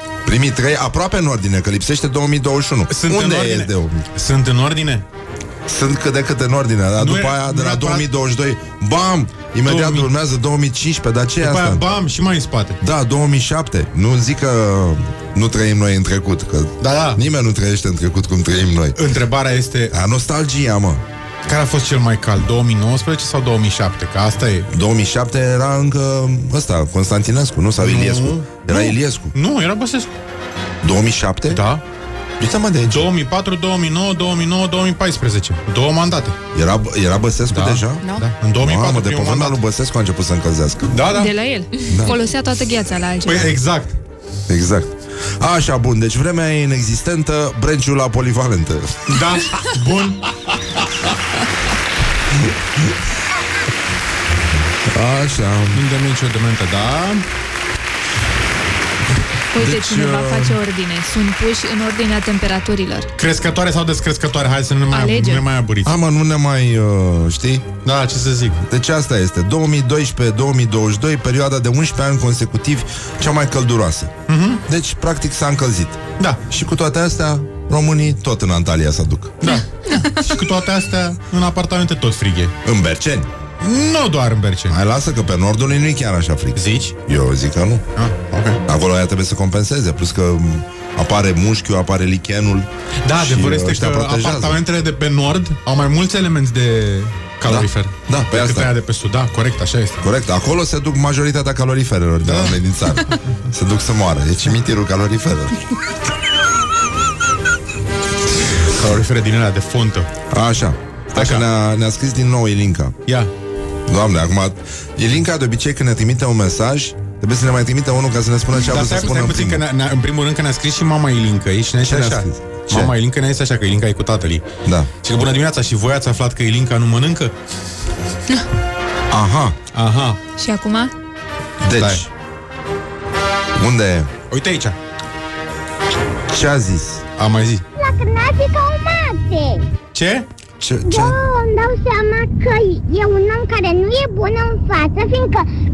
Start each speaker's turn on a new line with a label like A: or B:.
A: Primii trei aproape în ordine, că lipsește 2021.
B: Sunt în
A: Unde
B: ordine.
A: e de
B: Sunt în ordine?
A: Sunt cât de cât în ordine, dar
B: Nu
A: după
B: e-
A: aia,
B: nu
A: de la
B: neapărat-
A: 2022, bam, imediat
B: 2000.
A: urmează 2015, dar ce e
B: După
A: asta?
B: aia, bam, și mai în spate.
A: Da, 2007. Nu zic că nu trăim noi în trecut, că da, da. nimeni nu trăiește în trecut cum trăim noi.
B: Întrebarea este...
A: A nostalgia, mă.
B: Care a fost cel mai cald, 2019 sau 2007? Că asta e...
A: 2007 era încă ăsta, Constantinescu, nu? Sau Iliescu. Era
B: Mhm. nu.
A: Iliescu.
B: Nu, era Băsescu.
A: 2007?
B: Da.
A: Du-te mă de aici.
B: 2004, 2009, 2009, 2014. Două mandate.
A: Era, era Băsescu
B: Da.
A: deja?
C: Da.
B: Da. În 2004
A: Mamă, de pe
B: primul
A: vremea
B: mandat.
A: lui Băsescu a început să încălzească.
B: Da, da.
C: De la el.
A: Da.
C: Da. Folosea toată gheața la altceva.
B: Păi exact.
A: Exact. Așa, bun, deci vremea e inexistentă, brenciul la polivalentă.
B: Da. Bun.
A: Așa.
B: Nu dăm nicio dementă, da.
C: Uite,
A: Deci,
C: deci, cineva
A: uh,
C: face ordine. Sunt puși în ordinea temperaturilor.
B: Crescătoare sau descrescătoare? Hai să nu ne mai,
C: Alege.
B: nu ne mai aburiți.
A: Amă, nu ne mai, uh, știi?
B: Da, ce să zic.
A: Deci asta este, 2012-2022, perioada de 11 ani consecutivi cea mai călduroasă.
B: Mhm.
A: Mm-hmm. Deci, practic, s-a încălzit.
B: Da.
A: Și cu toate astea, românii tot în Antalya se duc.
B: Da. Și cu toate astea, în apartamente tot frig e.
A: În Berceni.
B: Nu doar în Berceni.
A: Hai, lasă că pe nordul nu e chiar așa fric.
B: Zici?
A: Eu zic că nu.
B: Ah, ok.
A: Acolo aia trebuie să compenseze, plus că m, apare mușchiul, apare lichenul.
B: Da,
A: și uh,
B: adevărul este
A: ăștia
B: că
A: protejează.
B: apartamentele de pe nord au mai mulți elemente de calorifer.
A: Da, da, pe
B: decât
A: asta.
B: aia de pe sud. Da, corect, așa este.
A: Corect, acolo se duc majoritatea caloriferelor de la noi din țară. Se duc să moară. E cimitirul caloriferelor.
B: Calorifere din alea de fontă.
A: Așa. Așa.
B: Așa.
A: Ne-a, ne-a scris din nou Ilinca.
B: Ia.
A: Doamne, acum... Ilinca, de obicei, când ne trimite un mesaj, trebuie să ne mai trimite unul ca să ne spună ce a
B: Dar
A: vrut să
B: Da, stai,
A: spună
B: stai
A: în
B: puțin, că
A: primul.
B: ne-a, ne-a, în primul rând că ne-a scris și mama Ilinca ei și ne-a
A: Ce
B: zis
A: ne-a
B: așa.
A: scris? Ce?
B: Mama Ilinca ne-a zis așa, că Ilinca e cu tatăl ei.
A: Da.
B: Și că bună dimineața și voi ați aflat că Ilinca nu mănâncă?
A: Aha.
B: Aha.
C: Și acum?
A: Deci...
B: Stai.
A: Unde e?
B: Uite aici.
A: Ce a zis?
B: Am mai zis.
D: Nați ca o mate!
B: Ce?
A: Ce, ce?
D: Îmi dau seama că e un om care nu e bun în față, fiindcă